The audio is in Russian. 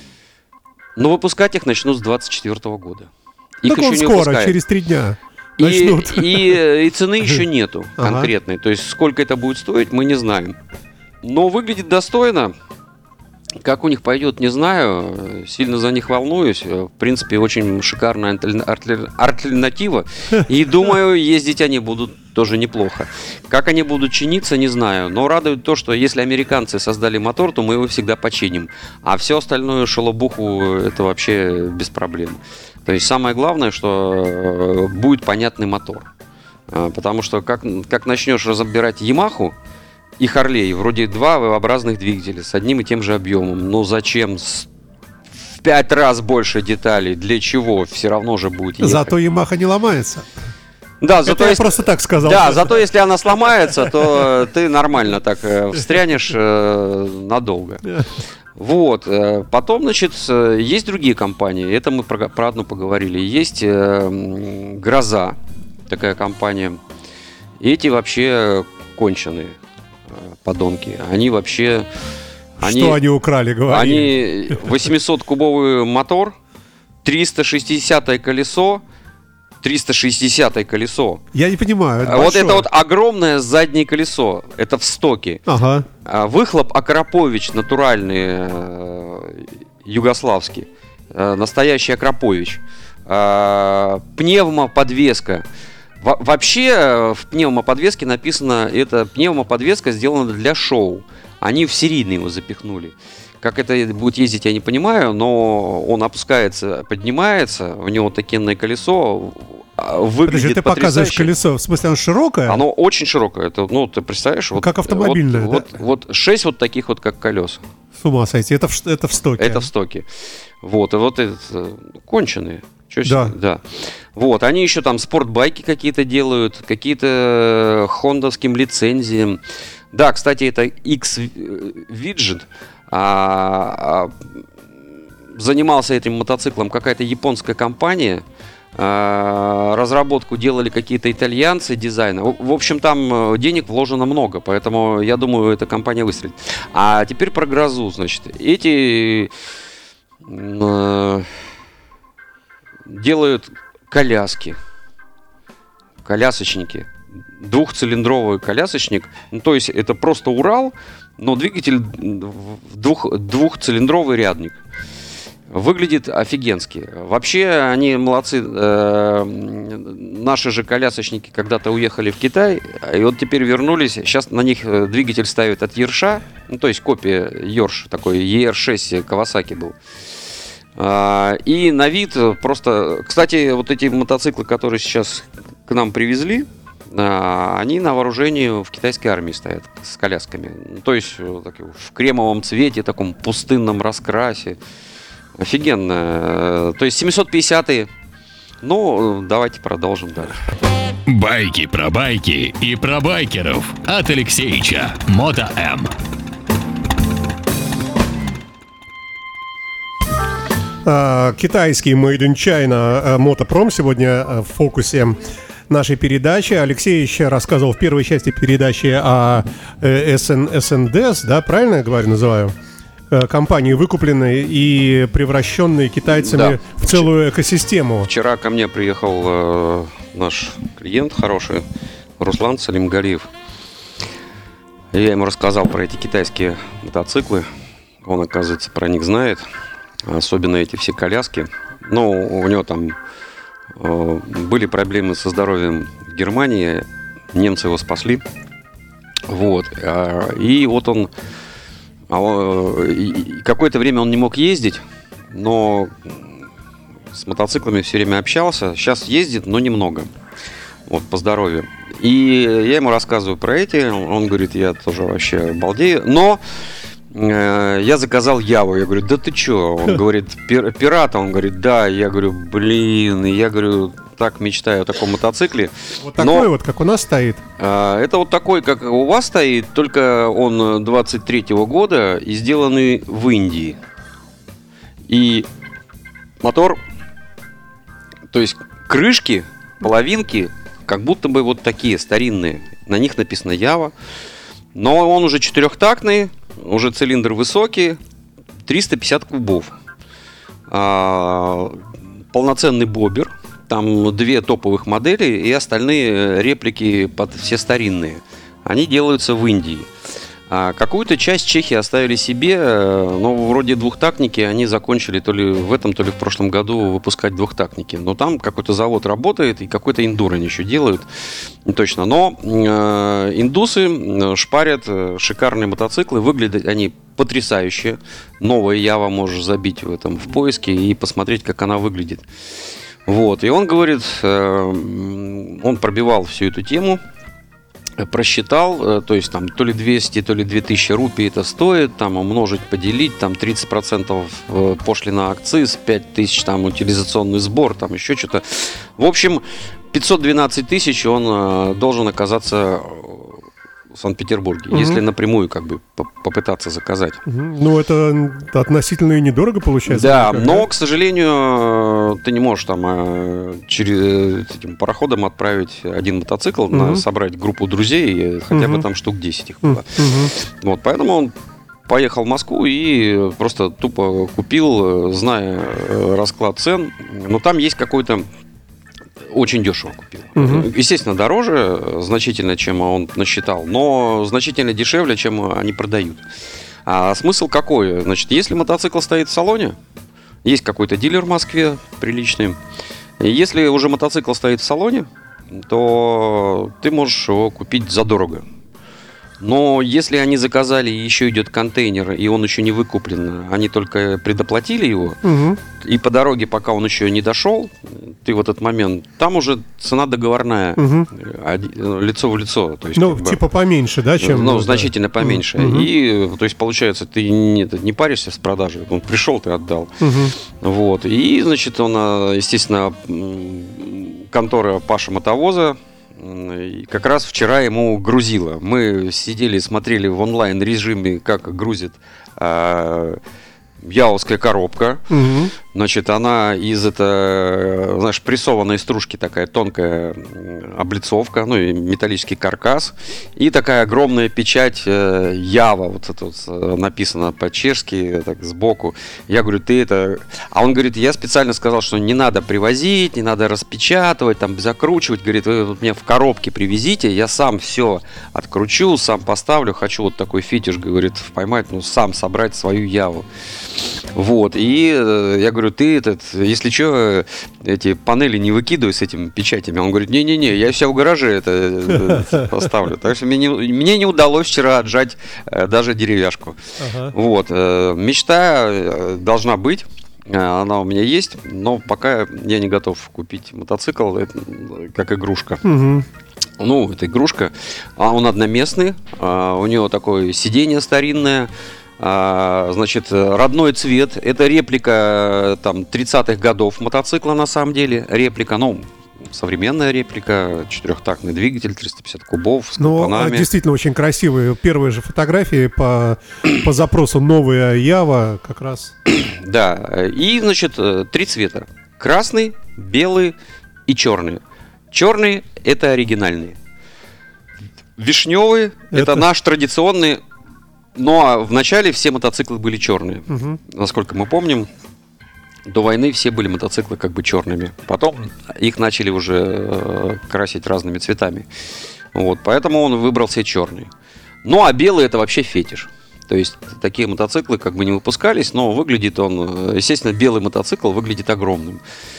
Но выпускать их начнут с 24 года. Их Так еще не скоро, выпускают. через три дня И, начнут. и, и цены еще нету Ага. конкретной. То есть сколько это будет стоить, мы не знаем. Но выглядит достойно. Как у них пойдет, не знаю. Сильно за них волнуюсь. В принципе, очень шикарная альтерна- альтер- альтернатива. И думаю, ездить они будут тоже неплохо. Как они будут чиниться, не знаю. Но радует то, что если американцы создали мотор, то мы его всегда починим. А все остальное шелобуху это вообще без проблем. То есть самое главное, что э, будет понятный мотор. А, Потому что как, как начнешь разбирать Ямаху и Харлей, вроде два V-образных двигателя с одним и тем же объемом. Но зачем с- в пять раз больше деталей? Для чего? Все равно же будет ехать. Зато Ямаха не ломается. Да, Это зато я если- просто так сказал. да, зато если она сломается, то ты нормально так э, встрянешь э, надолго. Вот. э, Потом, значит, э, есть другие компании. Это мы про, про одну поговорили. Есть э, Гроза, такая компания. Эти вообще конченые э, подонки. Они вообще... Что они украли, говори. Они 800-кубовый мотор, 360 колесо, 360 колесо. Я не понимаю. это А вот это вот огромное заднее колесо, это в стоке. Ага. А Выхлоп Акропович натуральный, э, югославский, э, настоящий Акропович. А, Пневмоподвеска. Во- Вообще э, в пневмоподвеске написано, это пневмоподвеска сделана для шоу. Они в серийный его запихнули. Как это будет ездить, я не понимаю, но он опускается, поднимается, у него такенное колесо, а, выглядит Подожди, ты показываешь колесо. В смысле, оно широкое? Оно очень широкое. Это, ну, ты представляешь, вот, Как автомобильное, вот, да? вот, вот шесть вот таких вот, как колес. С ума сойти. Это в, это в стоке. Это в стоке. Вот, и вот это э, конченые. Чё Да. да. Вот, они еще там спортбайки какие-то делают, какие-то э, хондовским лицензиям. Да, кстати, это X Widget. А, а, занимался этим мотоциклом какая-то японская компания. А, разработку делали какие-то итальянцы дизайна. В, общем, там э, денег вложено много, поэтому я думаю, эта компания выстрелит. А теперь про грозу, значит. Эти э, делают коляски, колясочники. Двухцилиндровый колясочник. Ну, то есть это просто Урал, но двигатель двух, двухцилиндровый рядник. Выглядит офигенски. Вообще они молодцы. Э, Наши же колясочники когда-то уехали в Китай, и вот теперь вернулись. Сейчас на них э, двигатель ставят от Ерша, ну то есть копия Ерш, такой ER6 Кавасаки был. А, И на вид просто... Кстати, вот эти мотоциклы, которые сейчас к нам привезли, они на вооружении в китайской армии стоят с колясками. Ну, То есть э, так, в кремовом цвете, таком пустынном раскрасе. Офигенно. Э, То есть 750-е. Ну, э, давайте продолжим дальше. Байки про байки и про байкеров от Алексеича. Мото М. А, Китайский Made in China а, мотопром сегодня а, в фокусе. Нашей передачи. Алексей еще рассказывал в первой части передачи о э, СН, СНДС, да, правильно я говорю, называю? Э, компании, выкупленные и превращенные китайцами Да. в целую экосистему. Вчера ко мне приехал э, наш клиент хороший, Руслан Салимгалиев. Я ему рассказал про эти китайские мотоциклы. Он, оказывается, про них знает. Особенно эти все коляски. Ну, у него там были проблемы со здоровьем в Германии. Немцы его спасли. Вот. А, И вот он... а и Какое-то время он не мог ездить, но с мотоциклами все время общался. Сейчас ездит, но немного. Вот, по здоровью. И я ему рассказываю про эти. Он говорит, я тоже вообще балдею. Но э, я заказал Яву. Я говорю, да ты чё? Он говорит, «Пир- пирата. Он говорит, да. Я говорю, блин. И я говорю, так мечтаю о таком мотоцикле. Вот Но- такой вот, как у нас стоит. А, Это вот такой, как у вас стоит, только он 23-го года и сделанный в Индии. И мотор, то есть крышки, половинки, как будто бы вот такие старинные. На них написано Ява. Но он уже четырехтактный, уже цилиндр высокий, 350 кубов. А, полноценный бобер. Там две топовых модели и остальные реплики под все старинные. Они делаются в Индии. А какую-то часть Чехии оставили себе, э, но вроде двухтактники они закончили то ли в этом, то ли в прошлом году выпускать двухтактники. Но там какой-то завод работает и какой-то индур они еще делают, не точно. Но э, индусы э, шпарят э, шикарные мотоциклы, выглядят они потрясающе. Новая Ява можешь забить в этом в поиске и посмотреть, как она выглядит. Вот, и он говорит, э, он пробивал всю эту тему, просчитал, э, то есть там то ли 200, то ли 2000 рупий это стоит, там умножить, поделить, там 30% э, пошлина акциз, 5000 там утилизационный сбор, там еще что-то. В общем, 512 тысяч он э, должен оказаться в Санкт-Петербурге, Мгм. если напрямую как бы по- попытаться заказать. Ну, это относительно и недорого получается. Да, но, к сожалению, э, ты не можешь там э, через этим пароходом отправить один мотоцикл, на- Мгм. собрать группу друзей, э, хотя бы Мгм. там штук 10 их было. мгм. Вот, поэтому он поехал в Москву и просто тупо купил, э, зная э, расклад цен. Но там есть какой-то очень дешево купил. Мгм. Естественно, дороже э, значительно, чем он насчитал, но значительно дешевле, чем они продают. А смысл какой? Значит, если мотоцикл стоит в салоне, есть какой-то дилер в Москве приличный, если уже мотоцикл стоит в салоне, то ты можешь его купить задорого. Но если они заказали и еще идет контейнер, и он еще не выкуплен, они только предоплатили его, Мгм. и по дороге, пока он еще не дошел, ты в этот момент, там уже цена договорная, э, э, лицо в лицо. То есть, Ну, как бы, типа поменьше, да, чем... ну, да. значительно поменьше. Мгм. И, э, то есть, получается, ты не, не паришься с продажей. Он пришел, ты отдал. Мгм. Вот. И, значит, он, а, естественно, контора Паша Мотовоза, как раз вчера ему грузило. Мы сидели, смотрели в онлайн режиме, как грузит а, яовская коробка. Мгм. Значит, она из это, знаешь, прессованной стружки такая тонкая облицовка, ну и металлический каркас. И такая огромная печать э, Ява, вот это вот э, написано по-чешски, так сбоку. Я говорю, ты это... А он говорит, я специально сказал, что не надо привозить, не надо распечатывать, там, закручивать. Говорит, вы вот мне в коробке привезите, я сам все откручу, сам поставлю. Хочу вот такой фетиш, говорит, поймать, ну, сам собрать свою Яву. Вот, и э, я говорю, ты этот, если что, эти панели не выкидывай с этими печатями. Он говорит, не-не-не, я себя в гараже это э, поставлю. Так что мне не, мне не удалось вчера отжать э, даже деревяшку. Ага. Вот, э, мечта должна быть. Она у меня есть, но пока я не готов купить мотоцикл это, как игрушка. Мгм. Ну, это игрушка. А он одноместный. а, у него такое сиденье старинное. А, значит, родной цвет. Это реплика э, там 30-х годов мотоцикла на самом деле. Реплика, ну, современная реплика. Четырехтактный двигатель, 350 кубов с Ну, а, действительно очень красивые. Первые же фотографии по, по запросу «Новая Ява» как раз. Да, э, и, значит, э, три цвета. Красный, белый и черный. Черные – это оригинальные. Вишневые – это... Это- наш традиционный. Но в начале все мотоциклы были черные. Мгм. Насколько мы помним, до войны все были мотоциклы как бы черными. Потом их начали уже э, красить разными цветами. Вот, поэтому он выбрал все черные. Ну а белый это вообще фетиш. То есть такие мотоциклы как бы не выпускались, но выглядит он, э, естественно, белый мотоцикл выглядит огромным.